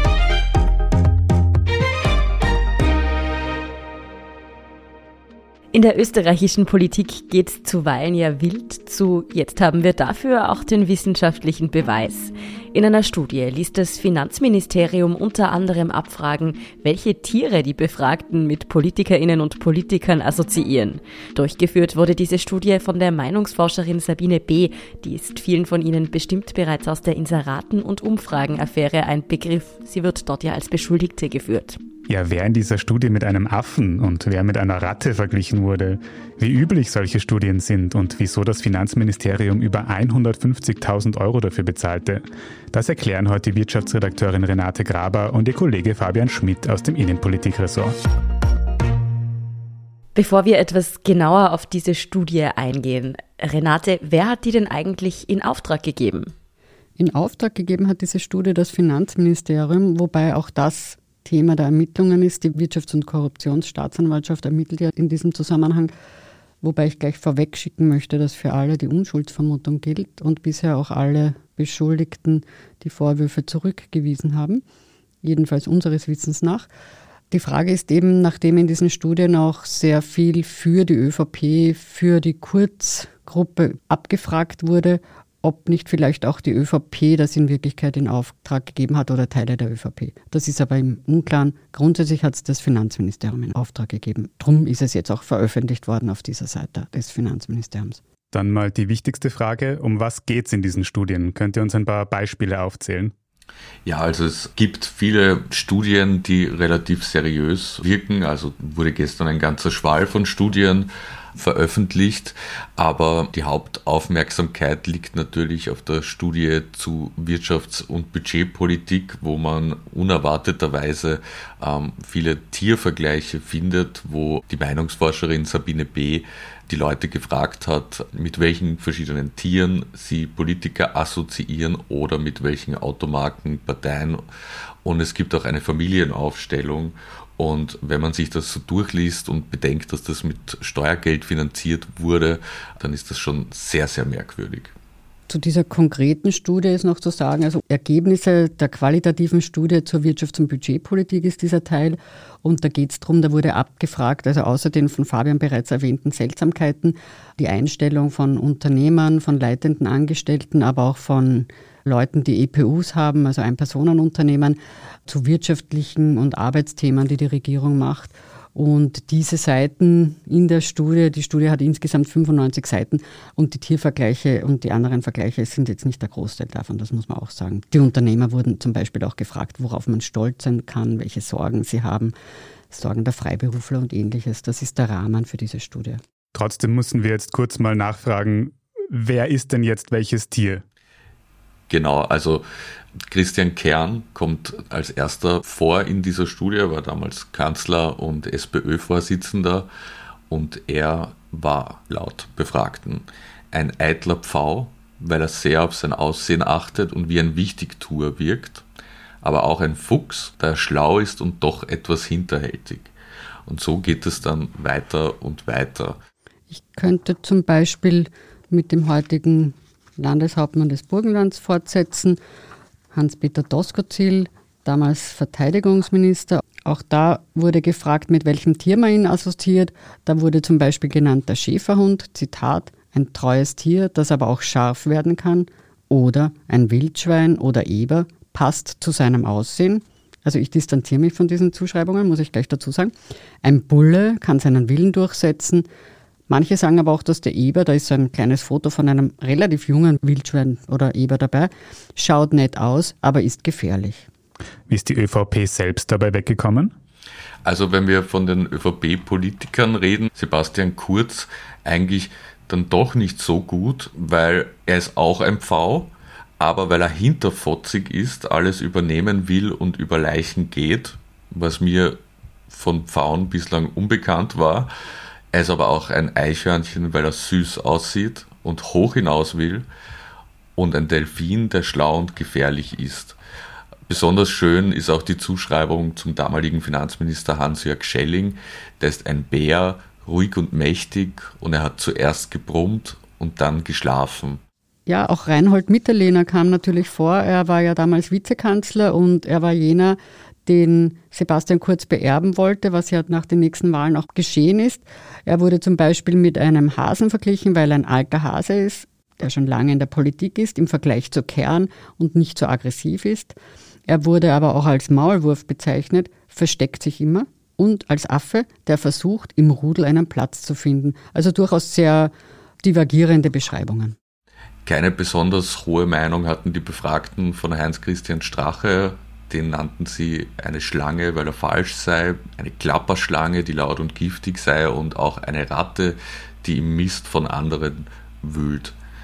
In der österreichischen Politik geht zuweilen ja wild zu. Jetzt haben wir dafür auch den wissenschaftlichen Beweis. In einer Studie ließ das Finanzministerium unter anderem abfragen, welche Tiere die Befragten mit Politikerinnen und Politikern assoziieren. Durchgeführt wurde diese Studie von der Meinungsforscherin Sabine B. Die ist vielen von Ihnen bestimmt bereits aus der Inseraten- und Umfragenaffäre ein Begriff. Sie wird dort ja als Beschuldigte geführt. Ja, wer in dieser Studie mit einem Affen und wer mit einer Ratte verglichen wurde, wie üblich solche Studien sind und wieso das Finanzministerium über 150.000 Euro dafür bezahlte, das erklären heute Wirtschaftsredakteurin Renate Graber und ihr Kollege Fabian Schmidt aus dem Innenpolitikressort. Bevor wir etwas genauer auf diese Studie eingehen, Renate, wer hat die denn eigentlich in Auftrag gegeben? In Auftrag gegeben hat diese Studie das Finanzministerium, wobei auch das Thema der Ermittlungen ist. Die Wirtschafts- und Korruptionsstaatsanwaltschaft ermittelt ja in diesem Zusammenhang, wobei ich gleich vorweg schicken möchte, dass für alle die Unschuldsvermutung gilt und bisher auch alle Beschuldigten die Vorwürfe zurückgewiesen haben, jedenfalls unseres Wissens nach. Die Frage ist eben, nachdem in diesen Studien auch sehr viel für die ÖVP, für die Kurzgruppe abgefragt wurde, ob nicht vielleicht auch die ÖVP das in Wirklichkeit in Auftrag gegeben hat oder Teile der ÖVP. Das ist aber im Unklaren. Grundsätzlich hat es das Finanzministerium in Auftrag gegeben. Drum ist es jetzt auch veröffentlicht worden auf dieser Seite des Finanzministeriums. Dann mal die wichtigste Frage. Um was geht es in diesen Studien? Könnt ihr uns ein paar Beispiele aufzählen? Ja, also es gibt viele Studien, die relativ seriös wirken. Also wurde gestern ein ganzer Schwall von Studien veröffentlicht, aber die Hauptaufmerksamkeit liegt natürlich auf der Studie zu Wirtschafts- und Budgetpolitik, wo man unerwarteterweise ähm, viele Tiervergleiche findet, wo die Meinungsforscherin Sabine B. die Leute gefragt hat, mit welchen verschiedenen Tieren sie Politiker assoziieren oder mit welchen Automarken, Parteien. Und es gibt auch eine Familienaufstellung und wenn man sich das so durchliest und bedenkt, dass das mit Steuergeld finanziert wurde, dann ist das schon sehr, sehr merkwürdig. Zu dieser konkreten Studie ist noch zu sagen, also Ergebnisse der qualitativen Studie zur Wirtschafts- und Budgetpolitik ist dieser Teil. Und da geht es darum, da wurde abgefragt, also außer den von Fabian bereits erwähnten Seltsamkeiten, die Einstellung von Unternehmern, von leitenden Angestellten, aber auch von Leuten, die EPUs haben, also Ein-Personen-Unternehmen, zu wirtschaftlichen und Arbeitsthemen, die die Regierung macht. Und diese Seiten in der Studie, die Studie hat insgesamt 95 Seiten und die Tiervergleiche und die anderen Vergleiche sind jetzt nicht der Großteil davon, das muss man auch sagen. Die Unternehmer wurden zum Beispiel auch gefragt, worauf man stolz sein kann, welche Sorgen sie haben, Sorgen der Freiberufler und ähnliches. Das ist der Rahmen für diese Studie. Trotzdem müssen wir jetzt kurz mal nachfragen, wer ist denn jetzt welches Tier? Genau, also Christian Kern kommt als erster vor in dieser Studie, er war damals Kanzler und SPÖ-Vorsitzender und er war laut Befragten ein eitler Pfau, weil er sehr auf sein Aussehen achtet und wie ein Wichtigtuer wirkt, aber auch ein Fuchs, da er schlau ist und doch etwas hinterhältig. Und so geht es dann weiter und weiter. Ich könnte zum Beispiel mit dem heutigen Landeshauptmann des Burgenlands fortsetzen Hans-Peter Doskozil, damals Verteidigungsminister. Auch da wurde gefragt, mit welchem Tier man ihn assoziiert. Da wurde zum Beispiel genannt der Schäferhund, Zitat, ein treues Tier, das aber auch scharf werden kann. Oder ein Wildschwein oder Eber passt zu seinem Aussehen. Also ich distanziere mich von diesen Zuschreibungen, muss ich gleich dazu sagen. Ein Bulle kann seinen Willen durchsetzen. Manche sagen aber auch, dass der Eber, da ist so ein kleines Foto von einem relativ jungen Wildschwein oder Eber dabei, schaut nett aus, aber ist gefährlich. Wie ist die ÖVP selbst dabei weggekommen? Also wenn wir von den ÖVP-Politikern reden, Sebastian Kurz eigentlich dann doch nicht so gut, weil er ist auch ein Pfau, aber weil er hinterfotzig ist, alles übernehmen will und über Leichen geht, was mir von Pfauen bislang unbekannt war, er ist aber auch ein Eichhörnchen, weil er süß aussieht und hoch hinaus will. Und ein Delfin, der schlau und gefährlich ist. Besonders schön ist auch die Zuschreibung zum damaligen Finanzminister Hans-Jörg Schelling. Der ist ein Bär, ruhig und mächtig und er hat zuerst gebrummt und dann geschlafen. Ja, auch Reinhold Mitterlehner kam natürlich vor. Er war ja damals Vizekanzler und er war jener, den Sebastian Kurz beerben wollte, was ja nach den nächsten Wahlen auch geschehen ist. Er wurde zum Beispiel mit einem Hasen verglichen, weil er ein alter Hase ist, der schon lange in der Politik ist, im Vergleich zu Kern und nicht so aggressiv ist. Er wurde aber auch als Maulwurf bezeichnet, versteckt sich immer und als Affe, der versucht, im Rudel einen Platz zu finden. Also durchaus sehr divergierende Beschreibungen. Keine besonders hohe Meinung hatten die Befragten von Heinz-Christian Strache. Den nannten sie eine Schlange, weil er falsch sei, eine Klapperschlange, die laut und giftig sei und auch eine Ratte, die im Mist von anderen wühlt.